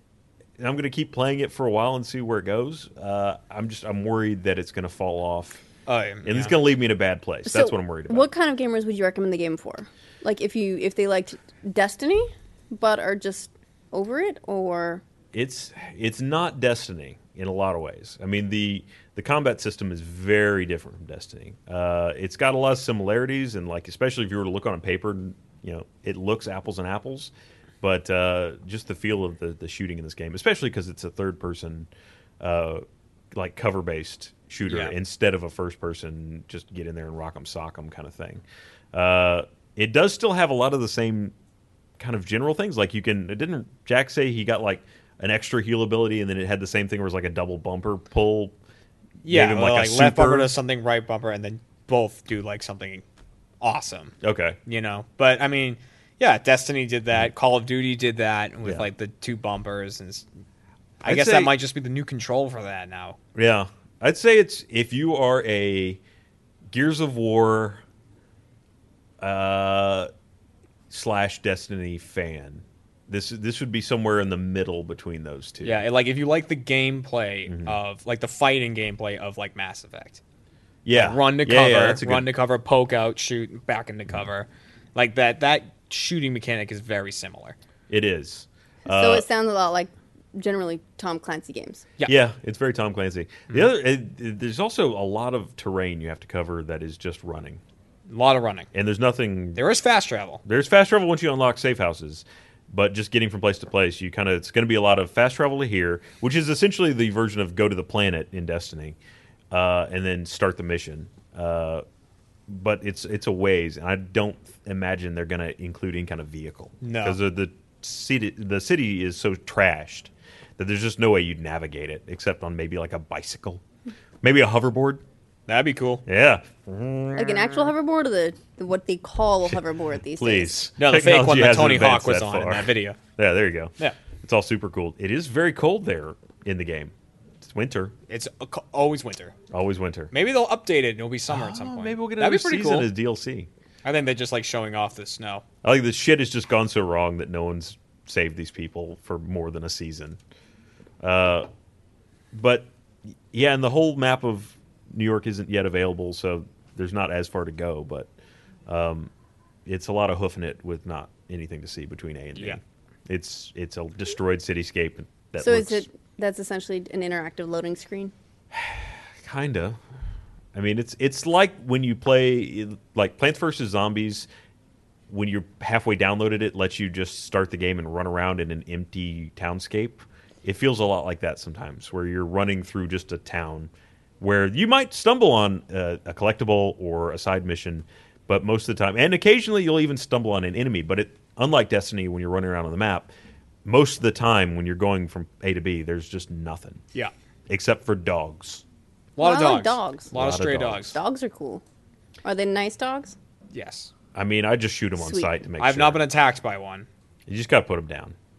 and I'm going to keep playing it for a while and see where it goes. Uh, I'm just I'm worried that it's going to fall off, Oh, yeah. and it's going to leave me in a bad place. That's So what I'm worried about. What kind of gamers would you recommend the game for? Like if you if they liked Destiny, but are just over it, or it's it's not Destiny in a lot of ways. I mean the the combat system is very different from Destiny. Uh, it's got a lot of similarities, and like especially if you were to look on paper, you know, it looks apples and apples. But uh, just the feel of the, the shooting in this game, especially because it's a third person, uh, like cover based shooter Yeah. instead of a first person, just get in there and rock 'em sock 'em kind of thing. Uh, it does still have a lot of the same kind of general things. Like you can, didn't Jack say he got like an extra heal ability, and then it had the same thing where it was like a double bumper pull. yeah, uh, Gave him, like, like, a left bumper super- to something, right bumper, and then both do like something awesome. Okay, You know, but I mean, yeah, Destiny did that. Call of Duty did that with Mm-hmm. Yeah. like the two bumpers, and s- I I'd guess say- that might just be the new control for that now. yeah, I'd say it's if you are a Gears of War, uh, slash Destiny fan. This this would be somewhere in the middle between those two. Yeah, like if you like the gameplay Mm-hmm. of like the fighting gameplay of like Mass Effect. yeah, Run to Yeah, yeah, cover, that's a good- run to cover, poke out, shoot, back into cover. Like that that shooting mechanic is very similar. It is. Uh, so it sounds a lot like generally Tom Clancy games. Yeah. Yeah, it's very Tom Clancy. The other, it, it- there's also a lot of terrain you have to cover that is just running, A lot of running. and there's nothing. There is fast travel. There's fast travel once you unlock safe houses, but just getting from place to place, you kind of it's going to be a lot of fast travel to here, which is essentially the version of go to the planet in Destiny, uh, and then start the mission. Uh, but it's it's a ways, and I don't imagine they're going to include any kind of vehicle No. because the city the city is so trashed that there's just no way you'd navigate it except on maybe like a bicycle, maybe a hoverboard. That'd be cool. Yeah, Like an actual hoverboard or the, the what they call a hoverboard these please. days. No, the fake one Technology that hasn't Tony Hawk advanced was on in far. that video. Yeah, there you go. Yeah. It's all super cool. It is very cold there in the game. It's winter. It's a- always winter. Always winter. Maybe they'll update it and it'll be summer at some Oh, point. maybe we'll get another That'd be pretty season cool. as DLC. I think they're just like showing off the snow. I like this shit has just gone so wrong that no one's saved these people for more than a season. Uh, but yeah, and the whole map of New York isn't yet available, so there's not as far to go. But um, it's a lot of hoofing it with not anything to see between A and B. Yeah. It's it's a destroyed cityscape. That so looks, is it that's essentially an interactive loading screen? Kinda. I mean, it's it's like when you play like Plants vs Zombies. When you're halfway downloaded, it lets you just start the game and run around in an empty townscape. It feels a lot like that sometimes, where you're running through just a town, where you might stumble on a, a collectible or a side mission, but most of the time, and occasionally you'll even stumble on an enemy. But it, unlike Destiny, when you're running around on the map, most of the time when you're going from A to B, there's just nothing Yeah. except for dogs. A lot Well, I like of dogs. dogs. A lot, of Lot of stray dogs. dogs. Dogs are cool. Are they nice dogs? Yes. I mean, I just shoot them on Sweet. sight to make I've sure. not been attacked by one. You just got to put them down.